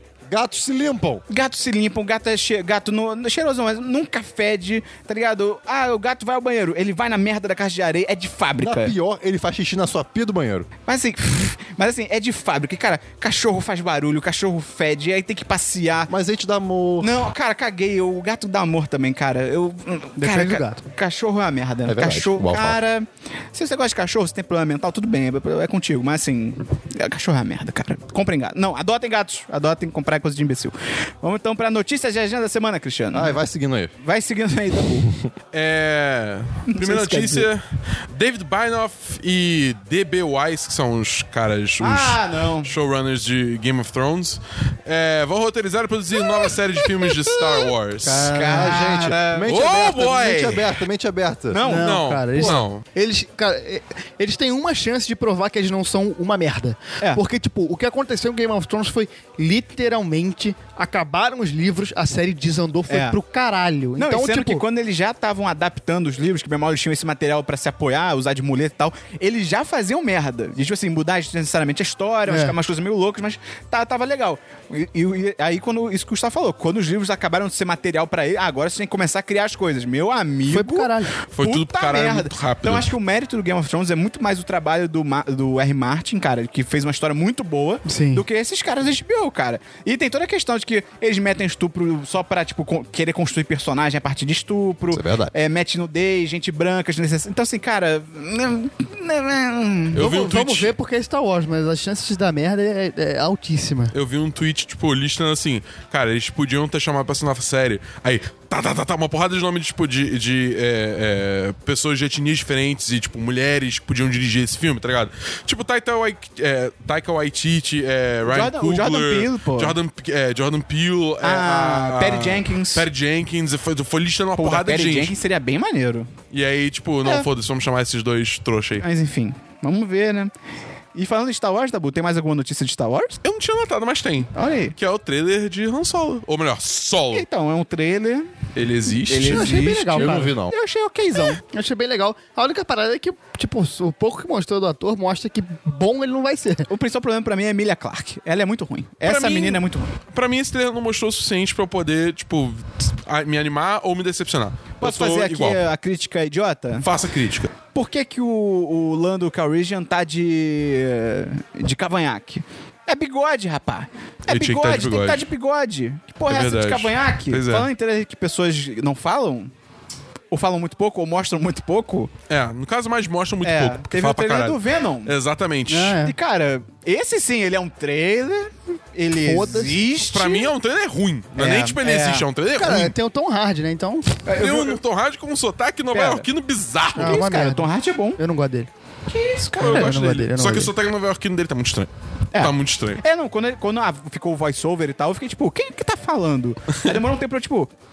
Gatos se limpam. gato se limpam, gato é che- gato no, no- cheiroso, mas nunca fede, tá ligado? Ah, o gato vai ao banheiro, ele vai na merda da caixa de areia, é de Na fábrica. pior, ele faz xixi na sua pia do banheiro. Mas assim, mas assim, é de fábrica. E, cara, cachorro faz barulho, cachorro fede, aí tem que passear. Mas ele te dá amor. Não, cara, caguei. O gato dá amor também, cara. Eu. hum, cara, do ca- gato. Cachorro é uma merda. verdade. Cachorro, Uau, uau. cara. Se você gosta de cachorro, se tem problema mental, tudo bem, é, é contigo. Mas assim, é- cachorro é uma merda, cara. Comprem gato. Não, adotem gatos. Adotem comprar é coisa de imbecil. Vamos então pra notícias de agenda da semana, Cristiano. Ai, vai seguindo aí. Vai seguindo aí, Dabu. É. Primeira sei se quer notícia: David Bynoff e DB Wise, que são os caras, os Ah, não. showrunners de Game of Thrones, é, vão roteirizar e produzir nova série de filmes de Star Wars. Cara. gente. Mente Oh, aberta, boy! mente aberta, mente aberta. Não, não, não. cara, eles, não. Eles, cara, e- eles têm uma chance de provar que eles não são uma merda. É. Porque, tipo, o que aconteceu em Game of Thrones foi literalmente acabaram os livros, a série desandou, foi É. pro caralho. Não, então, e sendo tipo, que quando eles já estavam adaptando os livros, que bem ou mal eles tinham esse material pra se apoiar, usar de muleta e tal, eles já faziam merda. E, tipo assim, mudar necessariamente a história, umas- É. umas coisas meio loucas, mas tá- tava legal. E, e- e aí, quando isso que o Gustavo falou, quando os livros acabaram de ser material pra ele, ah, agora você tem que começar a criar as coisas. Meu amigo. Foi pro caralho. Foi tudo puta pro caralho merda. muito rápido. Então acho que o mérito do Game of Thrones é muito mais o trabalho do, Ma- do R. Martin, cara, que fez uma história muito boa, Sim. do que esses caras da HBO, cara. E tem toda a questão de que eles metem estupro só pra, tipo, con- querer construir personagem a partir de estupro. Isso é verdade. É, mete nudez, gente branca, desnecessária. Então, assim, cara. hum, não- não- Eu vi um vamos, tweet. vamos ver porque é Star Wars, mas as chances da merda é, é altíssima. Eu vi um tweet, tipo, listando assim, cara, eles podiam ter chamado pra essa nova série. Aí, tá, tá, tá, tá, uma porrada de nome, tipo, de, de é, é, pessoas de etnias diferentes e, tipo, mulheres que podiam dirigir esse filme, tá ligado? Tipo, Taika Waititi, é, Taika Waititi é, Ryan Jordan- o Coogler, Jordan Peele, pô. Jordan, é, Jordan Peele, é, Ah, a- Patty Jenkins. Patty Jenkins, foi, foi listando uma Pô, da porrada de Perry gente. Jenkins É. seria bem maneiro. E aí, tipo, não, foda-se, vamos chamar esses dois trouxa aí. Mas enfim, vamos ver, né? E falando de Star Wars, Dabu, tem mais alguma notícia de Star Wars? Eu não tinha notado, mas tem. Olha aí. Que é o trailer de Han Solo. Ou melhor, Solo. Então, é um trailer. Ele existe. Ele Eu achei bem existe. legal, Eu cara. não vi, não. Eu achei okzão. Eu achei bem legal. A única parada é que, tipo, o pouco que mostrou do ator mostra que bom ele não vai ser. O principal problema pra mim é Emilia Clarke. Ela é muito ruim. Essa mim- menina é muito ruim. Pra mim, esse trailer não mostrou o suficiente pra eu poder, tipo, a- me animar ou me decepcionar. Posso eu tô fazer aqui é, igual. a crítica idiota? Faça crítica. Por que, que o, o Lando Calrissian tá de. de cavanhaque? É bigode, rapá. É Ele tinha que tá bigode, de tem que estar de bigode. Que porra é, É essa de verdade. cavanhaque? Pois é. Falando em trailer que pessoas não falam, ou falam muito pouco, ou mostram muito pouco. É, no caso, mais mostra muito é, pouco. porque teve fala o pra trailer do caralho. Venom. Ah, Exatamente. É. E cara, esse sim, ele é um trailer, ele Foda-se. existe. Pra mim, é um trailer ruim. Não é, É, nem tipo ele é. existe, é um trailer Cara, ruim. tem o Tom Hardy, né? Então, Tem um Tom Hardy com um sotaque nova-iorquino bizarro. Ah, Que isso, uma cara, merda. Tom Hardy é bom. eu não gosto dele. Que isso, cara? Eu eu gosto não gosto dele. dele, eu não Só que o gosto sotaque nova-iorquino dele tá muito estranho. É. Tá muito estranho. É, não, quando, ele- quando ah, ficou o voice-over e tal, eu fiquei tipo, quem que tá falando? Aí demorou um tempo pra eu, tipo,